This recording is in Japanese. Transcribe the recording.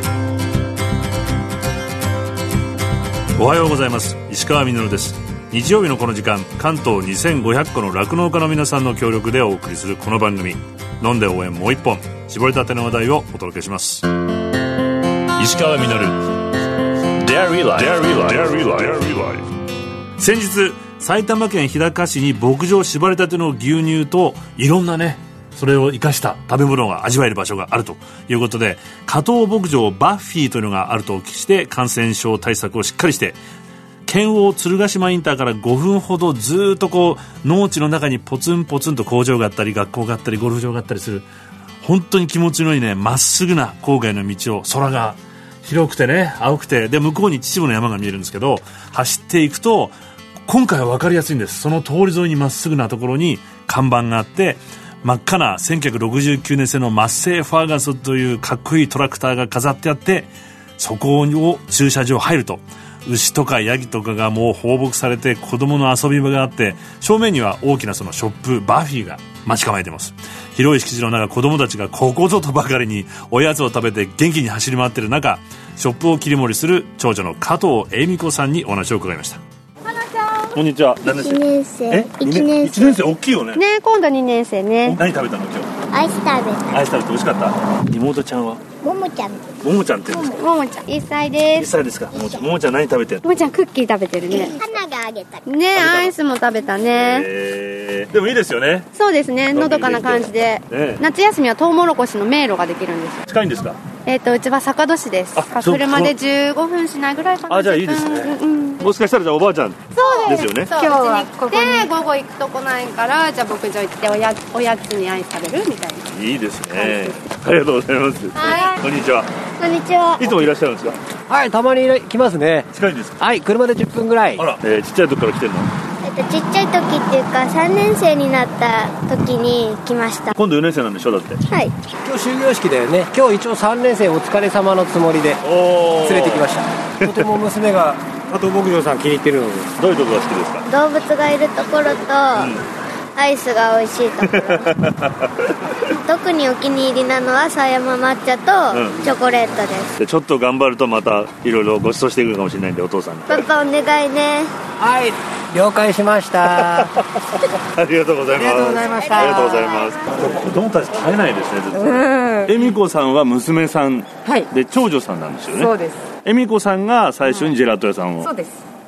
おはようございます石川みのるです日曜日のこの時間関東2500個の酪農家の皆さんの協力でお送りするこの番組飲んで応援もう一本絞りたての話題をお届けします石川みのる Dairy Life Dairy 先日埼玉県日高市に牧場縛りたての牛乳といろんなねそれを生かした食べ物が味わえる場所があるということで加藤牧場バッフィーというのがあるとお聞きして感染症対策をしっかりして県央鶴ヶ島インターから5分ほどずーっとこう農地の中にポツンポツンと工場があったり学校があったりゴルフ場があったりする本当に気持ちのいいねまっすぐな郊外の道を空が広くてね青くてで向こうに秩父の山が見えるんですけど走っていくと今回は分かりやすいんですその通り沿いにまっすぐなところに看板があって真っ赤な1969年製のマッセイ・ファーガソンというかっこいいトラクターが飾ってあってそこを駐車場入ると牛とかヤギとかがもう放牧されて子供の遊び場があって正面には大きなそのショップバフィーが待ち構えています広い敷地の中子供たちがここぞとばかりにおやつを食べて元気に走り回っている中ショップを切り盛りする長女の加藤恵美子さんにお話を伺いましたこんにちは何一年生え一二年一生年生大きいよねねえ今度2年生ね何食べたの今アイス食べ日アイス食べて美味しかった妹ちゃんはたももちゃんももちゃんって言うんですかももちゃん1歳で1す歳ですかももちゃんももちゃん何食べてんのももちゃんクッキー食べてるね花があげたねえアイスも食べたねえーでもいいですよねそうですねのどかな感じでええ夏休みはトウモロコシの迷路ができるんですよ近いんですかえっとうちは坂戸市ですあそう車で15分しないぐらいかなあじゃあいいですねうんうんうんもしかしたらじゃあおばあちゃんそうですですよね今日はここに午後行くとこないからじゃあ牧場行っておやおやつにアイス食べるみたいないいですねありがとうございますはいこんにちはこんにちはいつもいらっしゃるんですかはい、たまに来ますね。近いんですかはい、車で10分ぐらいあ。ら、えーちっちゃい時から来てるのえっとちっちゃい時っていうか三年生になった時に来ました今度4年生なんでしょだってはい今日終業式だよね。今日一応3年生お疲れ様のつもりでお連れてきましした。とても娘が加藤牧場さん気に入ってるので。たどういうとこが好きですか動物がいるところとアイスが美味し いところ特にお気に入りなのは狭山抹茶うんとチョコレートですでちょっと頑張るとまたいろいろご馳走していくるかもしれないんでお父さんにパパお願いねはい、了解しました。ありがとうございますありがとうございましたありがとうございます子供たち絶えないですねずっと恵美子さんは娘さんはいで長女さんなんですよねそうです恵美子さんが最初にジェラート屋さんをそうです